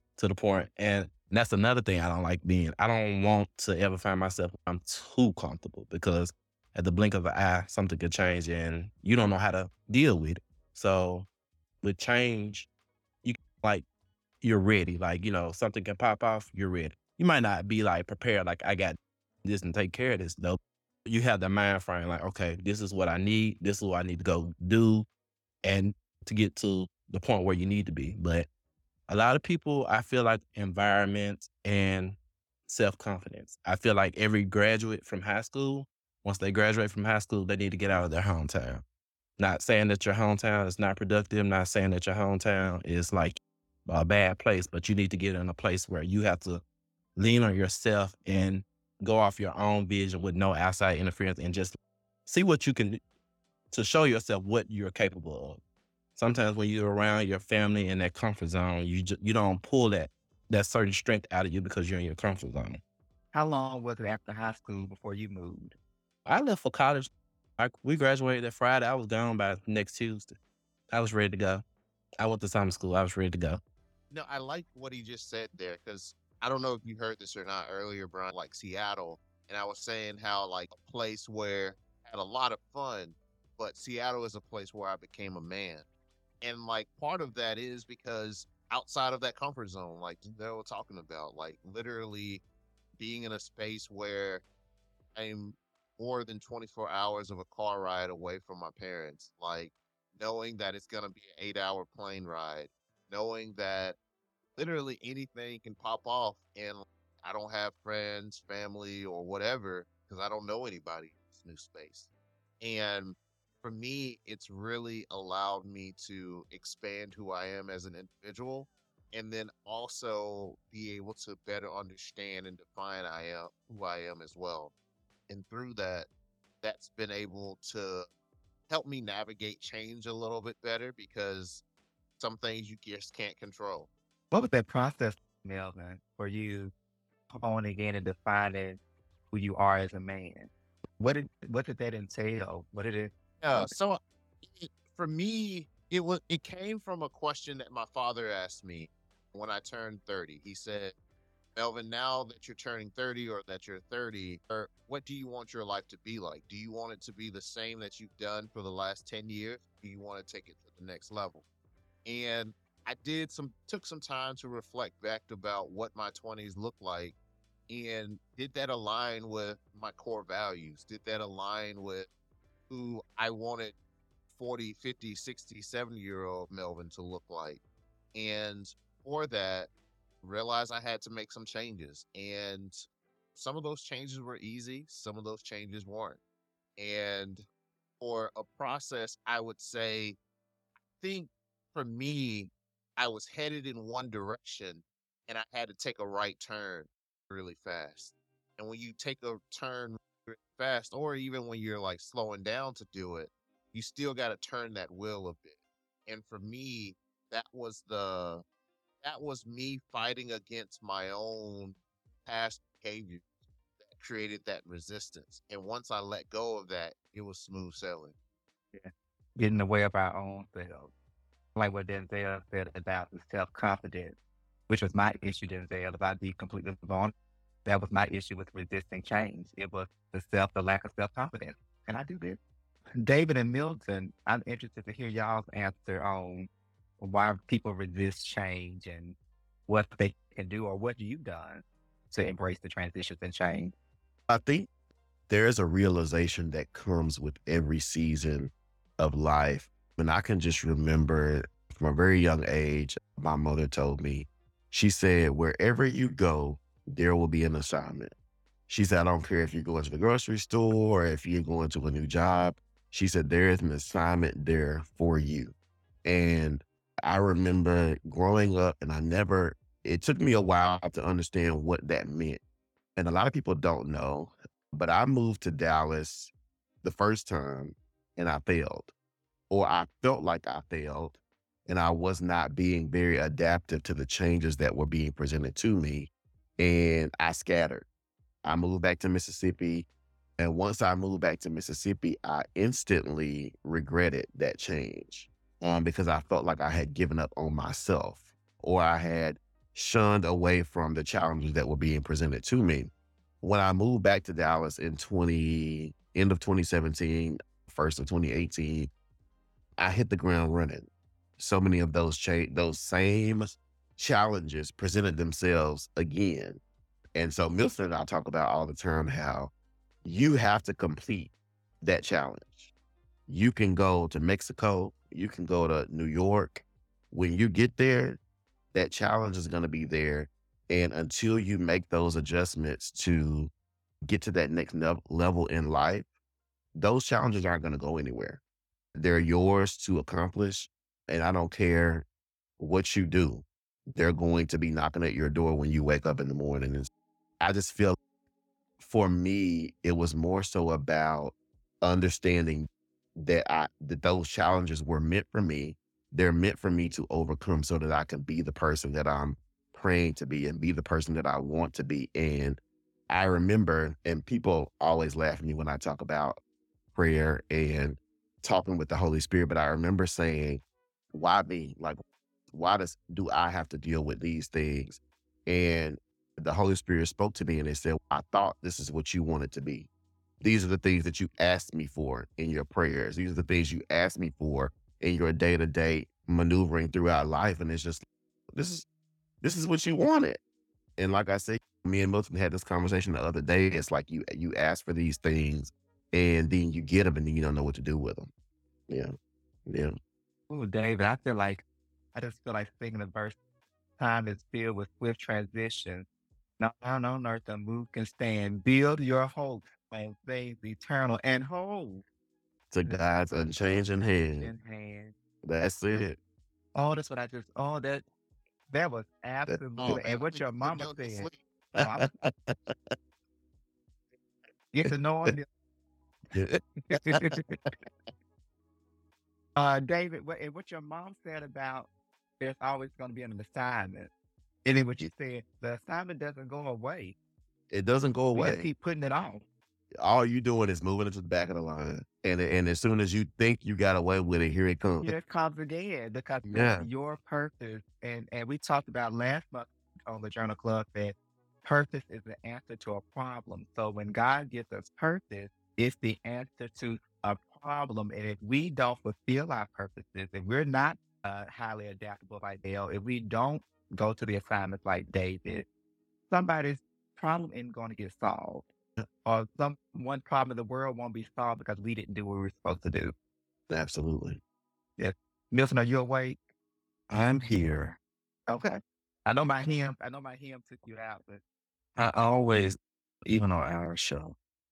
to the point, and that's another thing I don't like being. I don't want to ever find myself I'm too comfortable because at the blink of an eye, something could change, and you don't know how to deal with it. So with change, you like you're ready. Like, you know, something can pop off, you're ready. You might not be like prepared, like I got this and take care of this though. You have the mind frame, like, okay, this is what I need, this is what I need to go do, and to get to the point where you need to be. But a lot of people, I feel like environment and self confidence. I feel like every graduate from high school, once they graduate from high school, they need to get out of their hometown. Not saying that your hometown is not productive, not saying that your hometown is like a bad place, but you need to get in a place where you have to lean on yourself and go off your own vision with no outside interference and just see what you can do to show yourself what you're capable of. Sometimes when you're around your family in that comfort zone, you you don't pull that that certain strength out of you because you're in your comfort zone. How long was it after high school before you moved? I left for college. I, we graduated that Friday. I was gone by next Tuesday. I was ready to go. I went to summer school. I was ready to go. No, I like what he just said there because I don't know if you heard this or not earlier, Brian. Like Seattle, and I was saying how like a place where I had a lot of fun, but Seattle is a place where I became a man. And like part of that is because outside of that comfort zone, like they were talking about, like literally being in a space where I'm more than 24 hours of a car ride away from my parents, like knowing that it's going to be an eight hour plane ride, knowing that literally anything can pop off and I don't have friends, family, or whatever because I don't know anybody in this new space. And for me, it's really allowed me to expand who I am as an individual and then also be able to better understand and define I am who I am as well. And through that, that's been able to help me navigate change a little bit better because some things you just can't control. What was that process, Melvin, for you honing in and defining who you are as a man? What did what did that entail? What did it? Yeah. So uh, it, for me, it was it came from a question that my father asked me when I turned 30. He said, Melvin, now that you're turning 30 or that you're 30, or what do you want your life to be like? Do you want it to be the same that you've done for the last 10 years? Do you want to take it to the next level? And I did some took some time to reflect back about what my 20s looked like and did that align with my core values? Did that align with who I wanted 40, 50, 60, 70 year old Melvin to look like? And for that, realized I had to make some changes. And some of those changes were easy, some of those changes weren't. And for a process, I would say, I think for me, I was headed in one direction and I had to take a right turn really fast. And when you take a turn fast, or even when you're like slowing down to do it, you still got to turn that wheel a bit. And for me, that was the that was me fighting against my own past behavior that created that resistance. And once I let go of that, it was smooth sailing. Yeah. Getting away of our own self. Like what Denzel said about the self confidence, which was my issue, Denzel, if I be completely vulnerable. That was my issue with resisting change. It was the self, the lack of self confidence. Can I do this? David and Milton, I'm interested to hear y'all's answer on why people resist change and what they can do or what you've done to embrace the transitions and change. I think there is a realization that comes with every season of life. And I can just remember from a very young age, my mother told me, she said, wherever you go, there will be an assignment. She said, I don't care if you go into the grocery store or if you're going to a new job. She said, there is an assignment there for you. And I remember growing up and I never, it took me a while to understand what that meant. And a lot of people don't know, but I moved to Dallas the first time and I failed, or I felt like I failed, and I was not being very adaptive to the changes that were being presented to me. And I scattered. I moved back to Mississippi. And once I moved back to Mississippi, I instantly regretted that change um, because I felt like I had given up on myself or I had shunned away from the challenges that were being presented to me. When I moved back to Dallas in 20, end of 2017, first of 2018, I hit the ground running. So many of those cha- those same challenges presented themselves again. And so Milton and I talk about all the time how you have to complete that challenge. You can go to Mexico, you can go to New York. When you get there, that challenge is going to be there. And until you make those adjustments to get to that next level in life, those challenges aren't going to go anywhere. They're yours to accomplish. And I don't care what you do, they're going to be knocking at your door when you wake up in the morning. And I just feel for me, it was more so about understanding that I that those challenges were meant for me. They're meant for me to overcome so that I can be the person that I'm praying to be and be the person that I want to be. And I remember, and people always laugh at me when I talk about prayer and talking with the Holy Spirit, but I remember saying, why me? Like, why does do I have to deal with these things? And the Holy Spirit spoke to me and they said, I thought this is what you wanted to be. These are the things that you asked me for in your prayers. These are the things you asked me for in your day to day maneuvering throughout life. And it's just, this is, this is what you wanted. And like I said, me and Milton had this conversation the other day. It's like you, you ask for these things and then you get them and then you don't know what to do with them. Yeah. Yeah. Oh, David, I feel like I just feel like singing the verse. Time is filled with swift transition. Now on earth, the move can stand. Build your hope and things eternal and hold To God's unchanging hand. hand. That's it. Oh, that's what I just. Oh, that that was Oh, absolutely. And what your mama said. Oh, get to know him. uh, David, what, what your mom said about there's always going to be an assignment. And then what you said, the assignment doesn't go away. It doesn't go We just away. keep putting it off. All you doing is moving it to the back of the line. And and as soon as you think you got away with it, here it comes. Here comes again because Yeah. your purpose. And and we talked about last month on the Journal Club that purpose is the answer to a problem. So when God gives us purpose, it's the answer to a problem. And if we don't fulfill our purposes, if we're not uh, highly adaptable like Dale, if we don't go to the assignments like David, somebody's problem isn't going to get solved. Yeah. Or some one problem in the world won't be solved because we didn't do what we were supposed to do. Absolutely. Yeah. Milton, are you awake? I'm here. Okay. I know my hymn. I know my hymn took you out, but I always, even on our show,